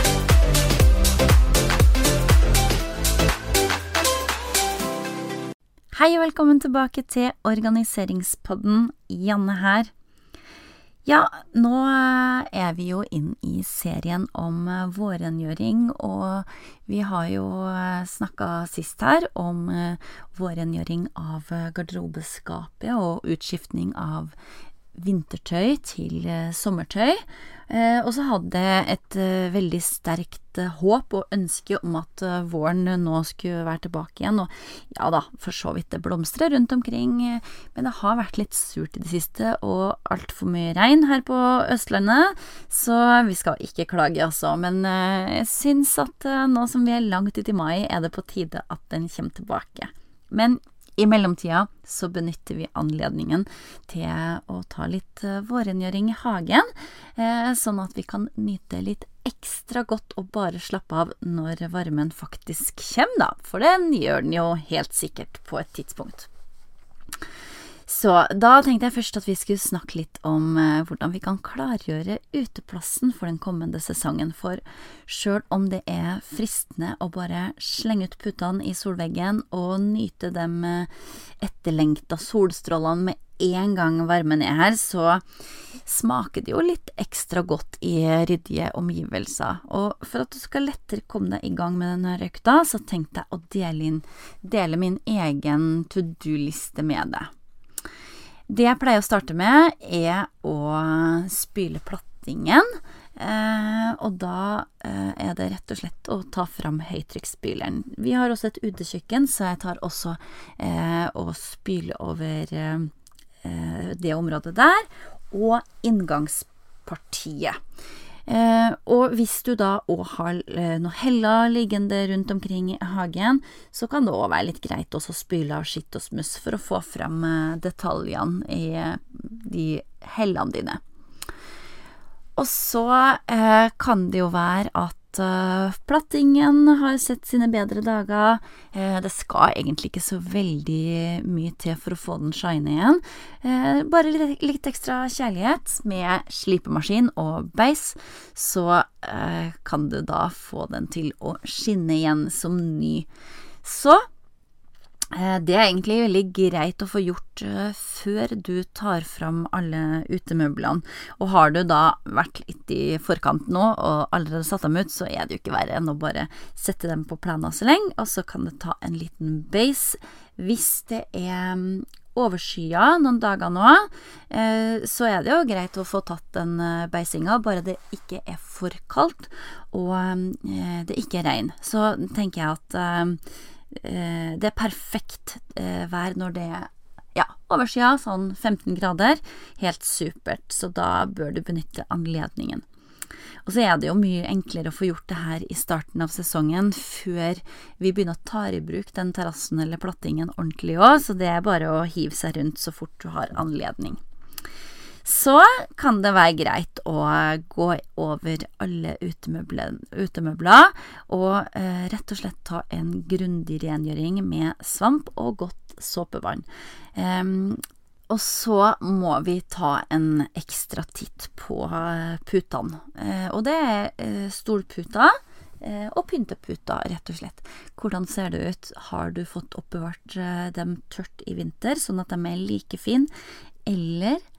Hei og velkommen tilbake til Organiseringspodden. Janne her. Ja, nå er vi jo inn i serien om vårrengjøring, og vi har jo snakka sist her om vårrengjøring av garderobeskapet og utskiftning av vintertøy til sommertøy. Eh, og så hadde jeg et uh, veldig sterkt håp og ønske om at våren nå skulle være tilbake igjen. Og ja da, for så vidt det blomstrer rundt omkring, men det har vært litt surt i det siste og altfor mye regn her på Østlandet, så vi skal ikke klage, altså. Men jeg syns at nå som vi er langt ut i mai, er det på tide at den kommer tilbake. Men i mellomtida så benytter vi anledningen til å ta litt eh, vårrengjøring i hagen, eh, sånn at vi kan nyte litt ekstra godt og bare slappe av når varmen faktisk kommer, da, for den gjør den jo helt sikkert på et tidspunkt. Så da tenkte jeg først at vi skulle snakke litt om eh, hvordan vi kan klargjøre uteplassen for den kommende sesongen. For sjøl om det er fristende å bare slenge ut putene i solveggen og nyte de eh, etterlengta solstrålene med en gang varmen er her, så smaker det jo litt ekstra godt i ryddige omgivelser. Og for at du skal lettere komme deg i gang med denne økta, så tenkte jeg å dele, inn, dele min egen to do-liste med deg. Det jeg pleier å starte med, er å spyle plattingen. Eh, og da eh, er det rett og slett å ta fram høytrykksspyleren. Vi har også et utekjøkken, så jeg tar også eh, og spyler over eh, det området der. Og inngangspartiet. Eh, og hvis du da òg har eh, noe hella liggende rundt omkring i hagen, så kan det òg være litt greit å spyle av skitt og smuss for å få frem eh, detaljene i de hellene dine. Og så kan det jo være at uh, plattingen har sett sine bedre dager. Uh, det skal egentlig ikke så veldig mye til for å få den shine igjen. Uh, bare litt, litt, ekstra kjærlighet med slipemaskin og beis, så kan du da få den til å skinne igjen som ny. Så det er egentlig veldig greit å få gjort eh, før du tar fram alle utemøblene. Og har du da vært litt i forkant nå og allerede satt dem ut, så er det jo ikke verre enn å bare sette dem på plenen så lenge, og så kan det ta en liten base. Hvis det er mm, overskya noen dager nå, eh, så er det jo greit å få tatt den beisinga, bare det ikke er for kaldt og det ikke er regn. Så tenker jeg at Eh, det er perfekt eh, vær når det er ja, overskya, sånn 15 grader. Helt supert, så da bør du benytte anledningen. Og så er det jo mye enklere å få gjort det her i starten av sesongen, før vi begynner å ta i bruk den terrassen eller plattingen ordentlig òg, så det er bare å hive seg rundt så fort du har anledning så kan det være greit å gå over alle utemøbler og eh, rett og slett ta en grundig rengjøring med svamp og godt såpevann. Eh, og så må vi ta en ekstra titt på eh, putene. Eh, og det er eh, stolputer eh, og pynteputer, rett og slett. Hvordan ser det ut? Har du fått oppbevart dem tørt i vinter, sånn at de er like fine? Eller